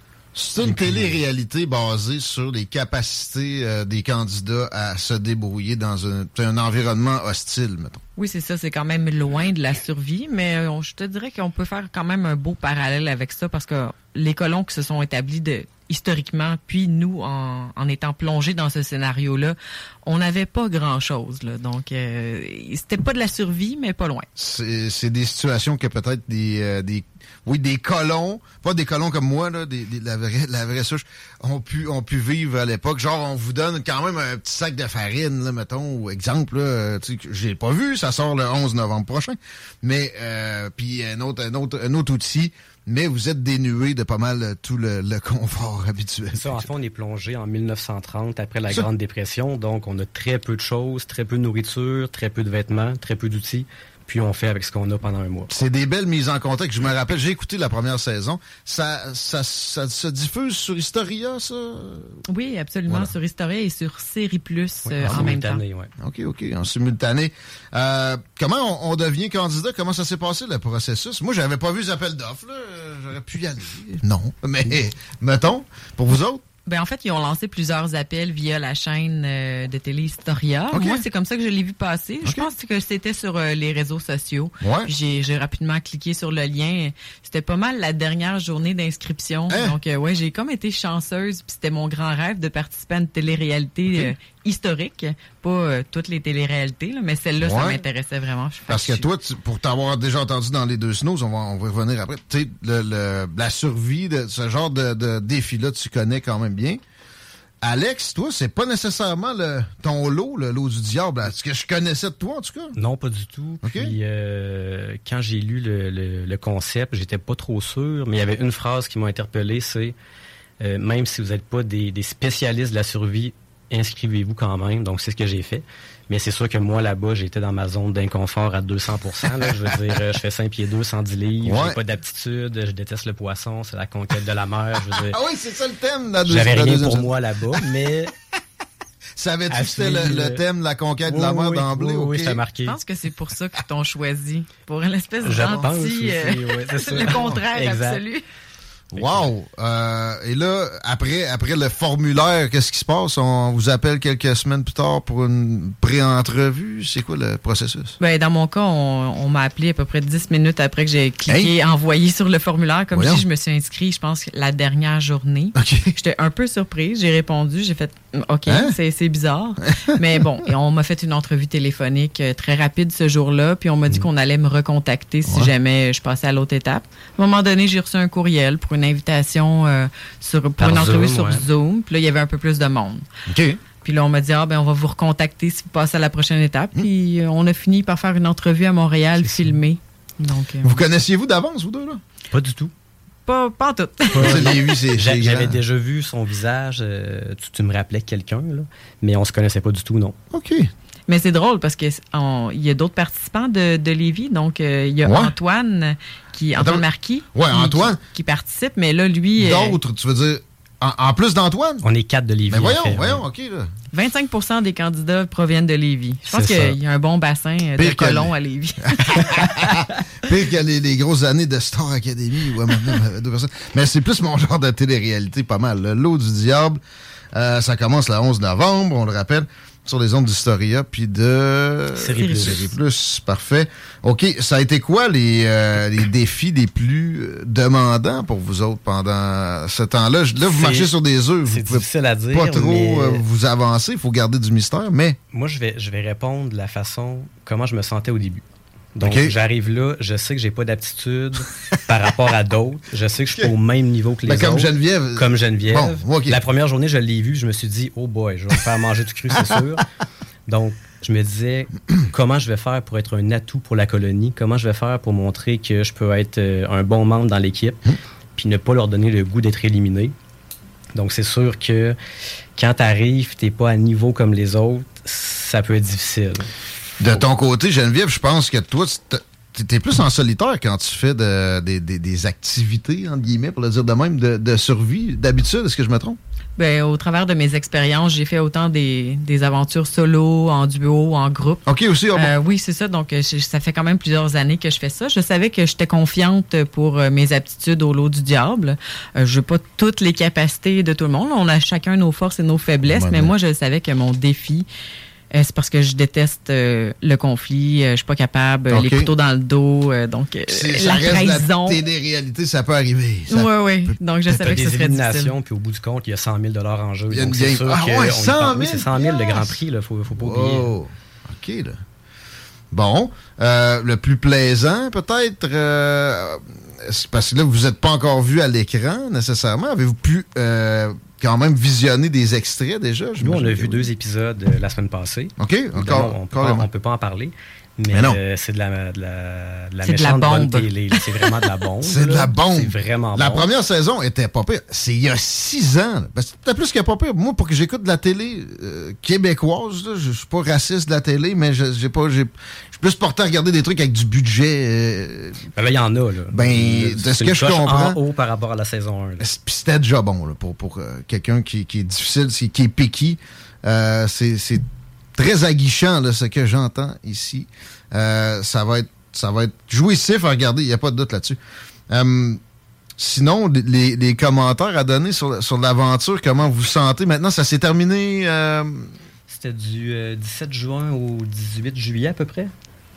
C'est une télé-réalité basée sur les capacités euh, des candidats à se débrouiller dans un, un environnement hostile, mettons. Oui, c'est ça. C'est quand même loin de la survie, mais euh, on- je te dirais qu'on peut faire quand même un beau parallèle avec ça parce que les colons qui se sont établis de historiquement, puis nous, en, en étant plongés dans ce scénario-là, on n'avait pas grand-chose. là. Donc, euh, c'était pas de la survie, mais pas loin. c'est c'est des situations que peut-être des, euh, des oui des colons pas des colons comme moi là des, des- la vraie la vraie souche ont pu ont pu vivre à l'époque genre on vous donne quand même un petit sac de farine là mettons ou exemple là euh, tu sais, que j'ai pas vu ça sort le 11 novembre prochain mais euh, puis un autre un autre un autre outil mais vous êtes dénué de pas mal euh, tout le, le confort habituel Ça, en fait, on est plongé en 1930 après la Ça- Grande Dépression. Donc, on a très peu de choses, très peu de nourriture, très peu de vêtements, très peu d'outils. Puis, on fait avec ce qu'on a pendant un mois. C'est des belles mises en contexte. Je me rappelle, j'ai écouté la première saison. Ça, ça, ça se diffuse sur Historia, ça? Oui, absolument. Voilà. Sur Historia et sur Série Plus euh, en même temps. simultané, ouais. OK, OK, en simultané. Euh, comment on, on devient candidat? Comment ça s'est passé, le processus? Moi, j'avais pas vu les appels d'offres. là. Euh, J'aurais pu y aller. Non, mais mettons, pour vous autres, Ben en fait, ils ont lancé plusieurs appels via la chaîne euh, de télé Historia. Ok. Moi, c'est comme ça que je l'ai vu passer. Je Ok. pense que c'était sur euh, les réseaux sociaux. Ouais. J'ai j'ai rapidement cliqué sur le lien. C'était pas mal la dernière journée d'inscription. Hein? Donc euh, ouais, j'ai comme été chanceuse, puis c'était mon grand rêve de participer à une télé-réalité euh, historique, pas euh, toutes les télé-réalités là, mais celle-là ça Ouais. m'intéressait vraiment. Je- parce que je- toi, tu- pour t'avoir déjà entendu dans les deux snows, on va, on va y revenir après. Tu sais, le, le- la survie de ce genre de, de défi-là, tu connais quand même bien. Alex, toi, c'est pas nécessairement le, ton lot, le lot du diable. Ce que je connaissais de toi, en tout cas. Non, pas du tout. OK. Puis, euh, quand j'ai lu le, le- le concept, j'étais pas trop sûr, mais il y avait une phrase qui m'a interpellé, c'est euh, même si vous n'êtes pas des, des spécialistes de la survie, inscrivez-vous quand même. Donc, c'est ce que j'ai fait. Mais c'est sûr que moi, là-bas, j'étais dans ma zone d'inconfort à 200 là. Je veux dire, euh, je fais 5 pieds 2, 110 livres, Ouais. j'ai pas d'aptitude, je déteste le poisson, c'est la conquête de la mer. Je veux dire, Ah oui, c'est ça le thème de la deuxième- j'avais la rien deuxième pour saison. moi là-bas, mais... Savais-tu À que c'était le, suivre, le euh, thème de la conquête de la Oui, mer oui, d'emblée? oui, OK. oui, c'était marqué. je pense que c'est pour ça que t'ont choisi pour une espèce de Je pense gentil aussi, euh, ouais, c'est ça. le contraire Exact. absolu. Wow! Euh, et là, après, après le formulaire, qu'est-ce qui se passe? On vous appelle quelques semaines plus tard pour une pré-entrevue. C'est quoi le processus? Ben, dans mon cas, on, on m'a appelé à peu près 10 minutes après que j'ai cliqué envoyé sur le formulaire. Comme Voyons. si je me suis inscrit, je pense, la dernière journée. OK. J'étais un peu surprise. J'ai répondu. J'ai fait «Mm, OK, Hein? c'est c'est bizarre. Mais bon, et on m'a fait une entrevue téléphonique euh, très rapide ce jour-là. Puis on m'a dit qu'on allait me recontacter si Mm. Ouais. jamais je passais à l'autre étape. À un moment donné, j'ai reçu un courriel pour une une invitation euh, sur, pour Par une entrevue Zoom, sur ouais. Zoom. Puis là, il y avait un peu plus de monde. OK. Puis là, on m'a dit, ah, ben, on va vous recontacter si vous passez à la prochaine étape. Hmm. Puis euh, on a fini par faire une entrevue à Montréal filmée. Donc, euh, Vous connaissiez-vous d'avance, vous deux, là? Pas du tout. pas, pas en tout. C'est les huit, c'est- J'a- c'est J'avais grand. déjà vu son visage, euh, tu, tu me rappelais quelqu'un, là, mais on se connaissait pas du tout, non. OK. Mais c'est drôle parce que c'est- on- il y a d'autres participants de, de Lévis. Donc, euh, il y a Ouais. Antoine, qui, Antoine Attends. Marquis. Ouais, qui- Antoine. Qui, qui participe, mais là, lui, euh, D'autres, tu veux dire, en, en plus d'Antoine? On est quatre de Lévis. Mais en voyons, fait, voyons, ouais. OK, là. 25 des candidats proviennent de Lévis. Je pense C'est ça. qu'il y a un bon bassin euh, de Pire que colons le- à Lévis. Pire que les, les grosses années de Star Academy où à un moment donné, on avait euh, deux personnes. Mais c'est plus mon genre de télé-réalité, pas mal. là. L'eau du diable, euh, ça commence le 11 novembre, on le rappelle, sur les ondes d'Historia, puis de... Série Plus. Série Plus, parfait. OK, ça a été quoi les, euh, les défis les plus euh, demandants pour vous autres pendant ce temps-là? Je- Là, vous C'est- marchez sur des œufs. c'est Vous pouvez difficile à dire, Pas trop mais- euh, vous avancer, il faut garder du mystère, mais... Moi, je vais, je vais répondre de la façon comment je me sentais au début. Donc, Ok. j'arrive là, je sais que j'ai pas d'aptitude par rapport à d'autres. Je sais que je suis pas au même niveau que les Ben, autres. comme Geneviève. Comme Geneviève. Bon, ok. La première journée, je l'ai vue, je me suis dit, oh boy, je vais me faire manger tout cru, c'est sûr. Donc, je me disais, comment je vais faire pour être un atout pour la colonie? Comment je vais faire pour montrer que je peux être euh, un bon membre dans l'équipe? Puis ne pas leur donner le goût d'être éliminé. Donc, c'est sûr que quand t'arrives, t'es pas à niveau comme les autres, ça peut être difficile. De ton côté, Geneviève, je pense que toi, es plus en solitaire quand tu fais de- des- des- des activités, entre guillemets, pour le dire de même, de, de survie. D'habitude, est-ce que je me trompe? Ben, au travers de mes expériences, j'ai fait autant des, des aventures solo, en duo, en groupe. OK, aussi, ah bon. Euh, oui, c'est ça. Donc, euh, je- ça fait quand même plusieurs années que je fais ça. Je savais que j'étais confiante pour euh, mes aptitudes au lot du diable. Euh, je n'ai pas toutes les capacités de tout le monde. On a chacun nos forces et nos faiblesses, Ouais, mais ouais. moi, je savais que mon défi, euh, c'est parce que je déteste euh, le conflit. euh, je suis pas capable. euh, Les Ok. couteaux dans le dos. euh, donc, euh, C'est- ça la reste trahison. la télé-réalité, ça peut arriver. Ça- Oui, oui. Donc, je T'as savais que ce des serait difficile. éliminations, puis au bout du compte, il y a 100 000 en jeu. Il y a Donc, une c'est game- sûr Ah que ouais, on y 100 pense. Oui, 000 c'est 100 000 le piastres. Grand Prix, là, faut, faut pas oublier. Wow. Oh, OK, là. Bon. Euh, le plus plaisant, peut-être, euh, c'est parce que là, vous n'êtes pas encore vu à l'écran, nécessairement. Avez-vous pu euh, quand même visionner des extraits déjà? Nous, on j'imagine a que vu oui. deux épisodes euh, la semaine passée. OK, encore. Évidemment, on peut, encore pas, on peut pas en parler. Mais, Mais non. euh, c'est de la, de la, de la C'est de la méchante bonne bombe. télé. là. C'est vraiment de la bombe. C'est de là. la bombe. C'est vraiment La bon. première saison était pas pire. C'est il y a six ans. là. Ben, c'est peut-être plus que pas pire. Moi, pour que j'écoute de la télé euh, québécoise, là, je je suis pas raciste de la télé, mais je j'ai pas. j'ai- Je suis plus porté à regarder des trucs avec du budget. euh, Ben là, il y en a. Là. Ben, de C'est ce une que je coche comprends- en haut par rapport à la saison 1. là. c'est- Puis c'était déjà bon là, pour, pour euh, quelqu'un qui, qui est difficile, qui, qui est piqué. Euh, c'est c'est très aguichant là, ce que j'entends ici. Euh, ça va être ça va être jouissif à regarder, il n'y a pas de doute là-dessus. Euh, sinon, les, les commentaires à donner sur, sur l'aventure, comment vous vous sentez maintenant, ça s'est terminé. euh, C'était du euh, 17 juin au 18 juillet à peu près.